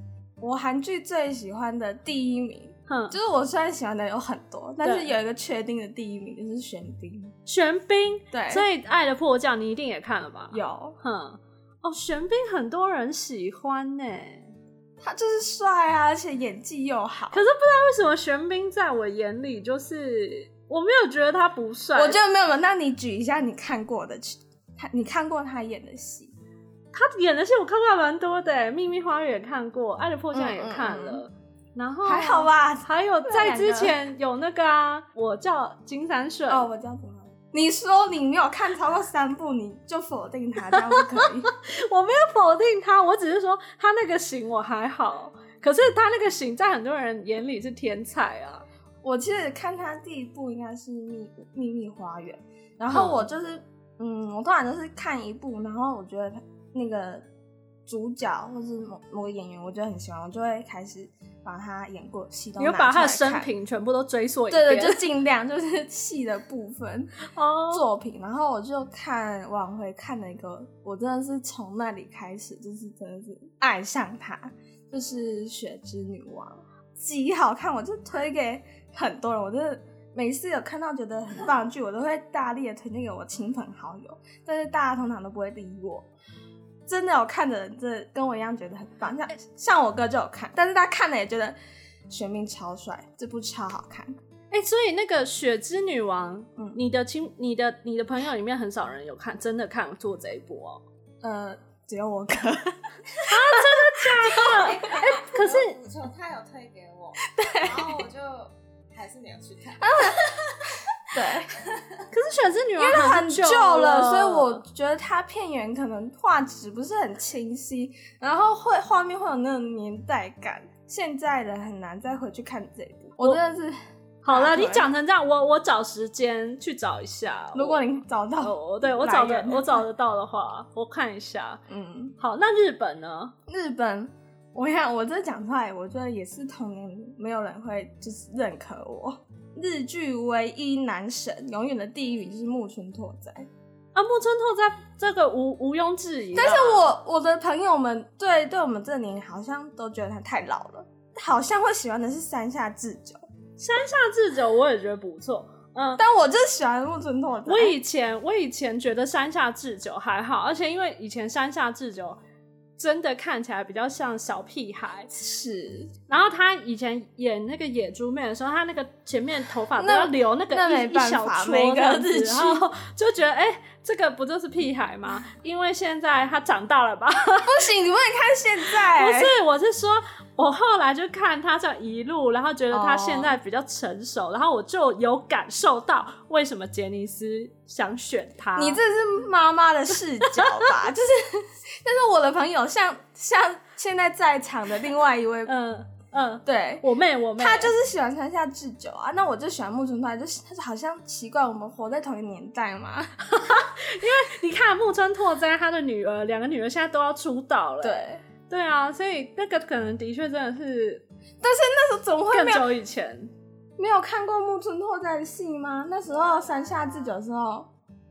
我韩剧最喜欢的第一名，哼，就是我虽然喜欢的有很多，但是对有一个确定的第一名就是玄彬，玄彬，对，所以《爱的迫降》你一定也看了吧？，有哼，哦，玄彬很多人喜欢呢、他就是帅啊，而且演技又好可。是不知道为什么玄彬在我眼里就是我没有觉得他不帅，我觉得没有，那你举一下你看过的剧，他你看过他演的戏。他演的戏我看过还蛮多的、秘密花园》也看过，《爱的迫降》也嗯嗯看了，然后还好。吧？还有两在之个前有那个啊，我叫金三顺哦，我知道怎么了。你说你没有看超过三部，你就否定他，这样不可以。我没有否定他，我只是说他那个型我还好，可是他那个型在很多人眼里是天才啊。我其实看他第一部应该是秘《秘密花园》，然后我就是，嗯我通常就是看一部，然后我觉得他那个主角或是某某个演员，我觉得很喜欢，我就会开始把他演过的戏都你就把他的拿出来生看，平全部都追溯一遍，对对，就尽量就是戏的部分。哦，作品，然后我就看往回看了一个，我真的是从那里开始，就是真的是爱上她，就是《雪之女王》，极好看，我就推给很多人，我真的。每次有看到觉得很棒的剧，我都会大力的推荐给我亲朋好友，但是大家通常都不会理我。真的有看的人，真的跟我一样觉得很棒，像像我哥就有看，但是他看了也觉得玄彬超帅，这部超好看。哎、所以那个《雪之女王》，嗯你的亲、你的、你的朋友里面很少人有看，真的看做这一部哦。呃，只有我哥，啊哎、可是补充，他有推给我，对，然后我就还是没有去看。 对。可是《雪之女王》因为它很久旧了，所以我觉得它片源可能画质不是很清晰，然后会画面会有那种年代感。现在人很难再回去看这一部，我真的是，好了，啊对你讲成这样，我我找时间去找一下。如果你你找到，哦，对我找来的源我找得到的话，我看一下。嗯，好，那日本呢？日本，我想我这讲出来，我觉得也是童年没有人会就是认可我。日剧唯一男神，永远的第一名就是木村拓哉。啊，木村拓哉这个无毋庸置疑啦。啊但是我我的朋友们对对我们这年龄好像都觉得他太老了，好像会喜欢的是山下智久，夏至久我也觉得不错。嗯，但我就是喜欢木村拓哉。我以前我以前觉得山下智久还好，而且因为以前山下智久真的看起来比较像小屁孩，是然后他以前演那个野猪妹的时候，他那个前面头发都那要留那个那一没一办小法撮每这个样子，日剧然后就觉得哎、这个不就是屁孩吗？因为现在他长大了吧？不行，你不能看现在。 不是，我是说，我后来就看他这样一路，然后觉得他现哦在比较成熟，然后我就有感受到为什么杰尼斯想选他。你这是妈妈的视角吧？就是，但是我的朋友像像现在在场的另外一位，嗯嗯，对。我妹我妹，他就是喜欢山下智久啊，那我就喜欢木村拓哉，就是他就好像奇怪，我们活在同一个年代嘛。你看木村拓哉他的女儿，两个女儿现在都要出道了。对，对啊，所以那个可能的确真的是那时候怎么会更没有久以前。没有看过木村拓哉的戏吗？那时候山下智久的时候，